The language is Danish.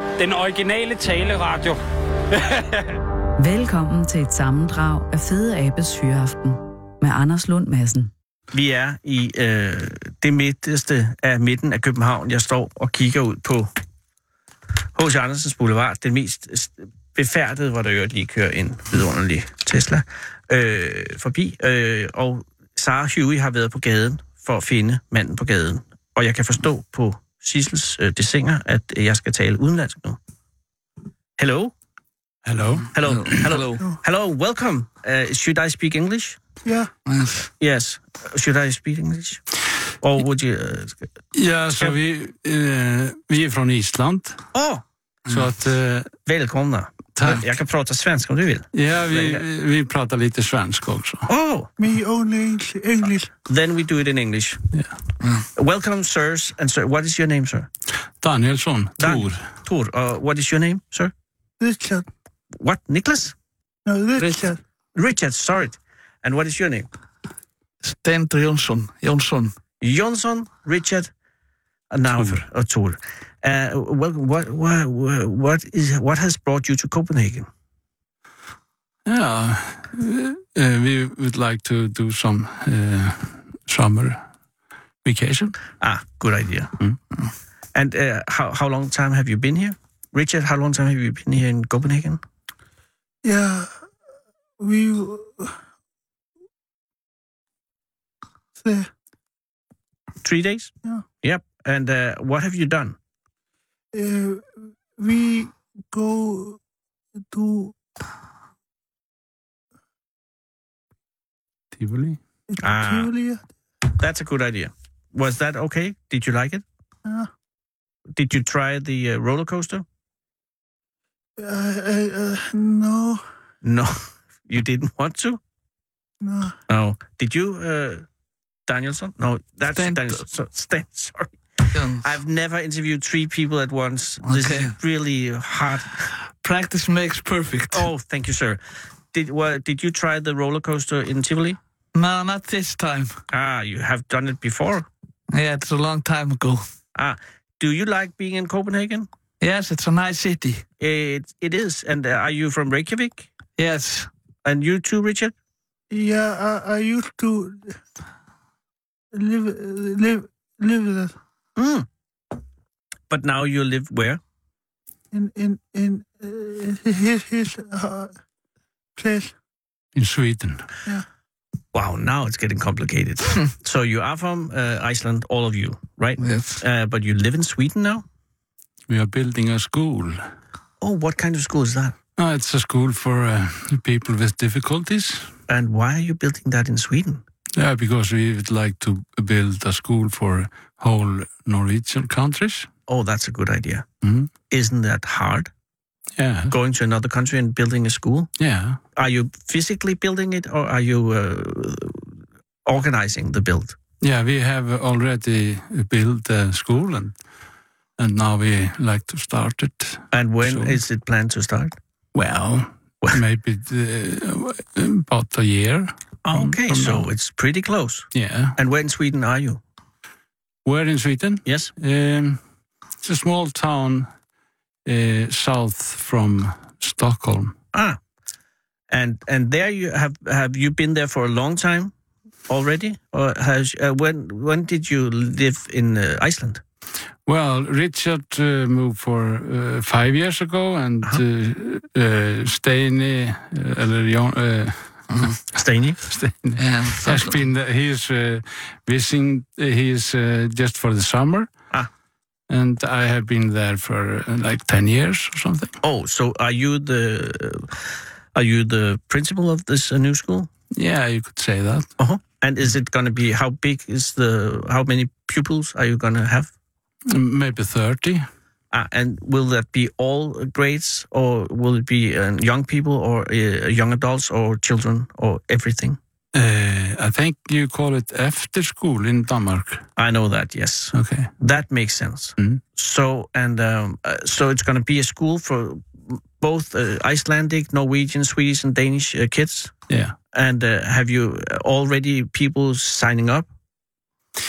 Den originale taleradio. 7 Velkommen til et sammendrag af Fede Abes Hyreaften med Anders Lund Madsen. Vi er i øh, det midterste af midten af København. Jeg står og kigger ud på H.C. Andersens Boulevard, den mest s- befærdede, hvor der jo lige kører en vidunderlig Tesla øh, forbi. Øh, og Sarah Huey har været på gaden for at finde manden på gaden. Og jeg kan forstå på Sissels øh, desinger, at øh, jeg skal tale udenlandsk nu. Hello? Hello. Hello? Hello? Hello, welcome. Uh, should I speak English? Yeah. Yes. Should I speak English? Or would you... Uh, Ja, så vi, eh, vi är från Island. oh, Så Mm. att, eh, välkomna. Tack. Jag kan prata svenska om du vill. ja, vi, vi- vi pratar lite svenska också. Oh, Me only English. then we do it in English. Mm. Welcome, sirs and sir. What is your name, sir? Danielsson, Dan- Tor. Tor. Uh, what is your name, sir? Richard. What? Nicholas? No, Richard. Richard. Richard, sorry. And what is your name? Stent Jonsson. Jonsson. Johnson, Richard, and now uh, Tor. Uh, well, what, what, what, is, what has brought you to Copenhagen? Yeah. Uh, we would like to do some eh, summer vacation. Ah, good idea. And uh, how, how long time have you been here? Richard, how long time have you been here in Copenhagen? Yeah. We. The, Three days? Yeah. Yep. And uh, what have you done? uh, we go to Tivoli. Ah. Tivoli. That's a good idea. Was that okay? Did you like it? Ah. Yeah. Did you try the uh, roller coaster? Uh, uh, uh, no, No, you didn't want to. no. No. Did you, uh, Danielson? No, that's Stan- Danielson. So, Stan, sorry. I've never interviewed three people at once. This Okay. is really hard. Practice makes perfect. Oh, thank you, sir. Did well, did you try the roller coaster in Tivoli? No, not this time. Ah, you have done it before. Yeah, it's a long time ago. Ah, do you like being in Copenhagen? Yes, it's a nice city. It it is. And uh, are you from Reykjavik? Yes. And you too, Richard? Yeah, I, I used to live, live, live that Hmm. Mm. But now you live where? in in in uh, his his uh, place. In Sweden. Wow, now it's getting complicated. so you are from uh, Iceland, all of you, right? Yes. Uh, but you live in Sweden now? We are building a school. Oh, what kind of school is that? Uh, it's a school for uh, people with difficulties. And why are you building that in Sweden? Yeah, because we would like to build a school for whole Norwegian countries. Oh, that's a good idea. Mhm. Isn't that hard? Yeah, Going to another country and building a school? yeah. Are you physically building it or are you uh, organizing the build? Yeah, we have already built a school and and now we like to start it. And when is So- it planned to start? Well, maybe uh, about a year. from- okay, from so now. it's pretty close. Yeah. And where in Sweden are you? Where in Sweden? Yes. Um, it's a small town uh, south from Stockholm. Ah, and and there you have have you been there for a long time already, or has uh, when when did you live in uh, Iceland? Well, Richard uh, moved for uh, five years ago, and uh uh, Steini, uh, eller Jon- uh, Steiny. Steini Yeah. has been he is uh, visiting. He is uh, just for the summer, Ah. and I have been there for uh, like ten years or something. Oh, so are you the are you the principal of this uh, new school? Yeah, you could say that. Uh huh. And is it going to be how big is the how many pupils are you going to have? Maybe thirty. Uh, and will that be all grades, or will it be uh, young people, or uh, young adults, or children, or everything? Uh, I think you call it after school in Denmark. I know that. Yes. Okay. That makes sense. Mhm. So and um, uh, so it's going to be a school for both uh, Icelandic, Norwegian, Swedish, and Danish uh, kids. Yeah. And uh, have you already people signing up?